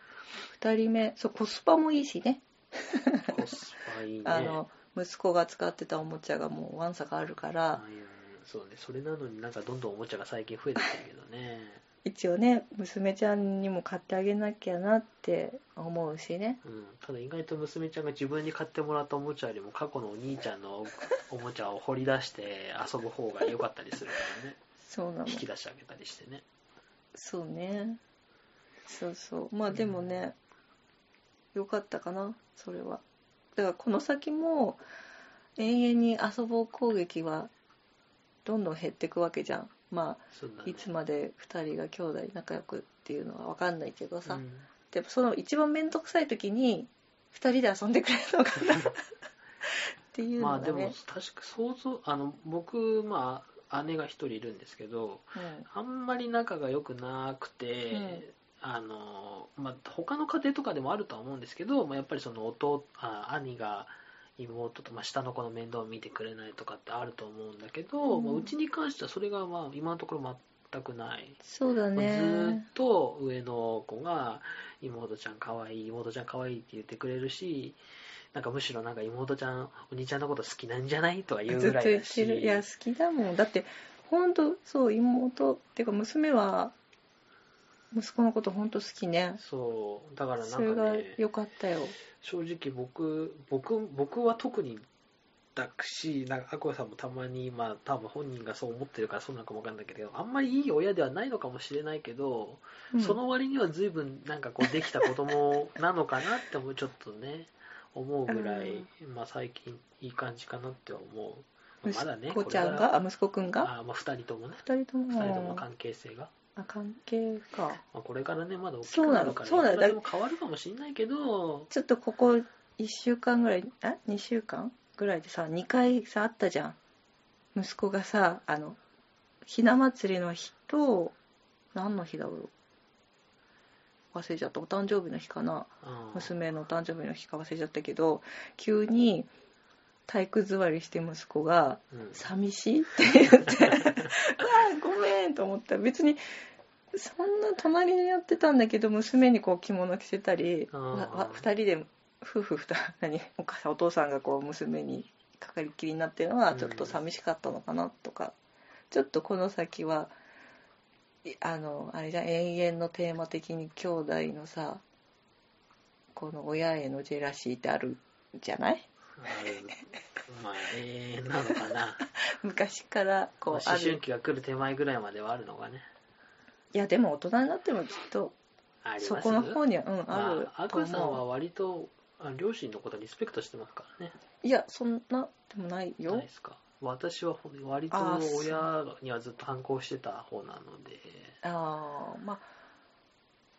2人目、そう、コスパもいいしね、コスパいいねあの、息子が使ってたおもちゃがもうワンサがあるかあら、いやそうねそれなのになんかどんどんおもちゃが最近増えてきてるけどね一応ね、娘ちゃんにも買ってあげなきゃなって思うしね。うん、ただ意外と娘ちゃんが自分に買ってもらったおもちゃよりも過去のお兄ちゃんのおもちゃを掘り出して遊ぶ方が良かったりするからねそうなの。引き出してあげたりしてねそうね。そうそう。まあでもね、よかったかな、それは。だからこの先も、永遠に遊ぼう攻撃は、どんどん減ってくわけじゃん。まあ、そうだねいつまで2人が兄弟仲良くっていうのは分かんないけどさ、うんでもその一番面倒くさい時に2人で遊んでくれるのか なっていうまあのがでもね、確か想像あの僕まあ姉が一人いるんですけどうんあんまり仲が良くなくて、うんあのまあ、他の家庭とかでもあるとは思うんですけど、まあ、やっぱりその弟あ兄が妹と、まあ、下の子の面倒を見てくれないとかってあると思うんだけど、うんまあ、うちに関してはそれがまあ今のところ全くない。そうだずーねっと上の子が妹ちゃんかわいい妹ちゃんかわいいって言ってくれるしなんかむしろなんか妹ちゃんお兄ちゃんのこと好きなんじゃないとか言うずぐっらとい言っだしてるいや好きだもんだって本当そう妹っていうか娘は息子のこと本当好きねそうだからなんかそれがね良かったよ正直僕僕僕は特にだしなんかアクアさんもたまにまあ多分本人がそう思ってるからそうなのかもわかんないけどあんまりいい親ではないのかもしれないけど、うんその割には随分なんかこうできた子供なのかなってもちょっとね思うぐらい、まあ、最近いい感じかなって思うまだね息子ちゃんこれがあ息子くんがあまあ、2人ともね2人とも2人とも関係性が、あ関係かまあ、これからねまだ大きそうくななのるからいそうなのくらでも変わるかもしれないけどちょっとここ1週間ぐらいあ2週間ぐらいでさ2回さあったじゃん息子がさあのひな祭りの日と何の日だろう忘れちゃったお誕生日の日かなうん娘のお誕生日の日か忘れちゃったけど急に体育座りして息子がうん「寂しい?」って言って「わあごめん」と思った別にそんな隣にやってたんだけど娘にこう着物着せたりあーわわ二人で夫婦二人何お母さんお父さんがこう娘にかかりっきりになってるのはちょっと寂しかったのかなとか、ちょっとこの先はいあのあれじゃん永遠のテーマ的に兄弟のさこの親へのジェラシーってあるじゃないあるま あ永遠なのかな昔からこまあうあ思る春期が来る手前ぐらいまではあるのがねいやでも大人になってもきっとありますそこの方には、うん、あるまあ、アと思クう、さんは割とあ両親のことはリスペクトしてますからねいやそんなでもないよ、ないですか私はほん割とあーそう親にはずっと反抗してた方なのでああまあ